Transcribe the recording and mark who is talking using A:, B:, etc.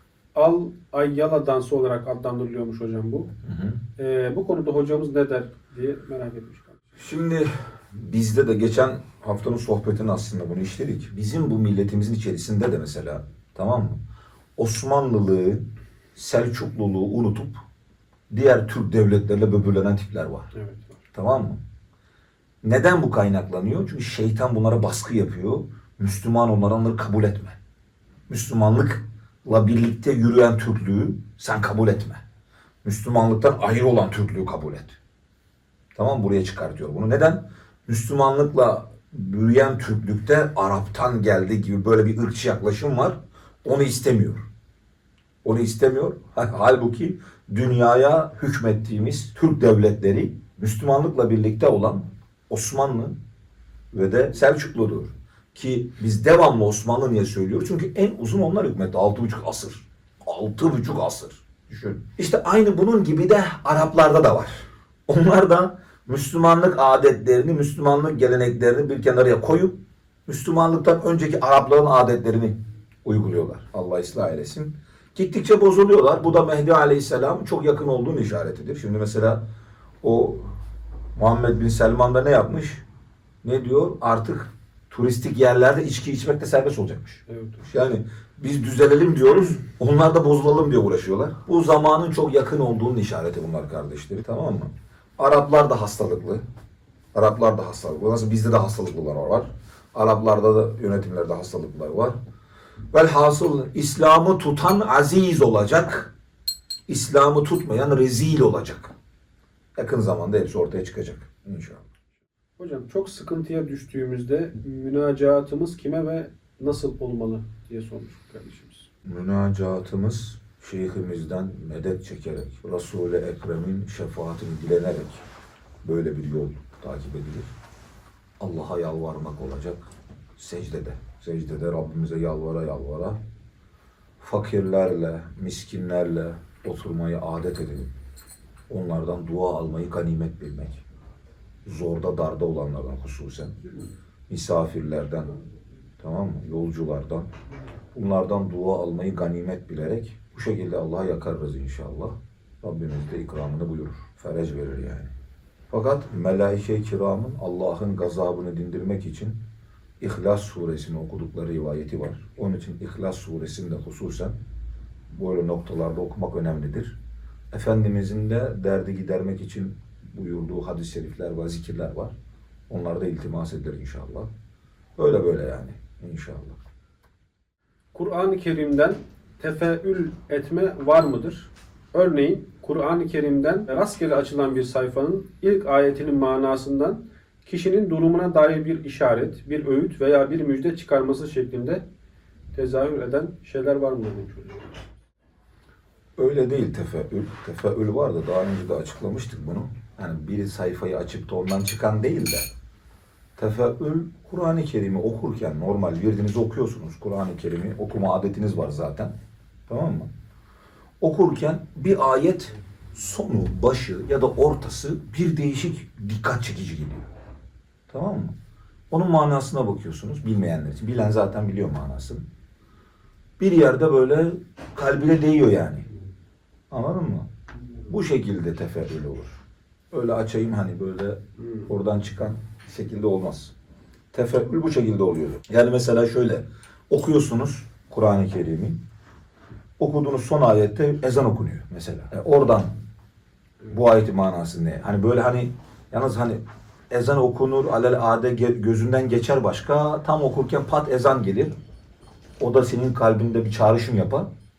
A: Al Ayyala dansı olarak adlandırılıyormuş hocam bu. Ee, bu konuda hocamız ne der diye merak etmiş.
B: Şimdi bizde de geçen haftanın sohbetini aslında bunu işledik. Bizim bu milletimizin içerisinde de mesela tamam mı? Osmanlılığı, Selçukluluğu unutup diğer Türk devletlerle böbürlenen tipler var.
A: Evet.
B: Tamam mı? Neden bu kaynaklanıyor? Çünkü şeytan bunlara baskı yapıyor. Müslüman onlar onları kabul etme. Müslümanlıkla birlikte yürüyen Türklüğü sen kabul etme. Müslümanlıktan ayrı olan Türklüğü kabul et. Tamam? Buraya çıkartıyor bunu. Neden? Müslümanlıkla büyüyen Türklükte Arap'tan geldi gibi böyle bir ırkçı yaklaşım var. Onu istemiyor. Onu istemiyor. Halbuki dünyaya hükmettiğimiz Türk devletleri Müslümanlıkla birlikte olan Osmanlı ve de Selçuklu'dur. Ki biz devamlı Osmanlı niye söylüyoruz? Çünkü en uzun onlar hükmetti. Altı buçuk asır. Altı buçuk asır. Düşün. İşte aynı bunun gibi de Araplarda da var. Onlar da Müslümanlık adetlerini, Müslümanlık geleneklerini bir kenara koyup Müslümanlıktan önceki Arapların adetlerini uyguluyorlar. Allah ıslah eylesin. Gittikçe bozuluyorlar. Bu da Mehdi Aleyhisselam çok yakın olduğunun işaretidir. Şimdi mesela o Muhammed Bin Selman da ne yapmış? Ne diyor? Artık turistik yerlerde içki içmek de serbest olacakmış.
A: Evet.
B: Yani biz düzelelim diyoruz, onlar da bozulalım diye uğraşıyorlar. Bu zamanın çok yakın olduğunun işareti bunlar kardeşleri, tamam mı? Araplar da hastalıklı. Araplar da hastalıklı. Nasıl bizde de hastalıklılar var. Araplarda da yönetimlerde hastalıklar var. Velhasıl İslam'ı tutan aziz olacak. İslam'ı tutmayan rezil olacak. Yakın zamanda hepsi ortaya çıkacak inşallah.
A: Hocam çok sıkıntıya düştüğümüzde münacatımız kime ve nasıl olmalı diye sormuş kardeşimiz.
B: Münacatımız şeyhimizden medet çekerek, Resul-i Ekrem'in şefaatini dilenerek böyle bir yol takip edilir. Allah'a yalvarmak olacak secdede. Secdede Rabbimize yalvara yalvara fakirlerle, miskinlerle oturmayı adet edinip onlardan dua almayı ganimet bilmek. Zorda darda olanlardan hususen misafirlerden tamam mı? Yolculardan bunlardan dua almayı ganimet bilerek bu şekilde Allah'a yakarız inşallah. Rabbimiz de ikramını buyurur. Ferec verir yani. Fakat melaike-i kiramın Allah'ın gazabını dindirmek için İhlas suresini okudukları rivayeti var. Onun için İhlas suresini de hususen böyle noktalarda okumak önemlidir. Efendimizin de derdi gidermek için buyurduğu hadis-i şerifler ve zikirler var. Onlara da iltimas edilir inşallah. Böyle böyle yani inşallah.
A: Kur'an-ı Kerim'den tefeül etme var mıdır? Örneğin Kur'an-ı Kerim'den rastgele açılan bir sayfanın ilk ayetinin manasından kişinin durumuna dair bir işaret, bir öğüt veya bir müjde çıkarması şeklinde tezahür eden şeyler var mı demiş.
B: Öyle değil tefeül. Tefeül var da daha önce de açıklamıştık bunu. Yani bir sayfayı açıp da ondan çıkan değil de tefeül Kur'an-ı Kerim'i okurken normal virdinizi okuyorsunuz. Kur'an-ı Kerim'i okuma adetiniz var zaten. Tamam mı? Okurken bir ayet sonu, başı ya da ortası bir değişik dikkat çekici geliyor. Tamam mı? Onun manasına bakıyorsunuz bilmeyenler için. Bilen zaten biliyor manasını. Bir yerde böyle kalbine değiyor yani. Anladın mı? Bu şekilde teferrül olur. Öyle açayım hani böyle oradan çıkan şekilde olmaz. Teferrül bu şekilde oluyor. Yani mesela şöyle okuyorsunuz Kur'an-ı Kerim'i. Okuduğunuz son ayette ezan okunuyor mesela. Yani oradan bu ayetin manası ne? Hani böyle hani yalnız hani ezan okunur alel ade gözünden geçer başka tam okurken pat ezan gelir. O da senin kalbinde bir çağrışım yapar.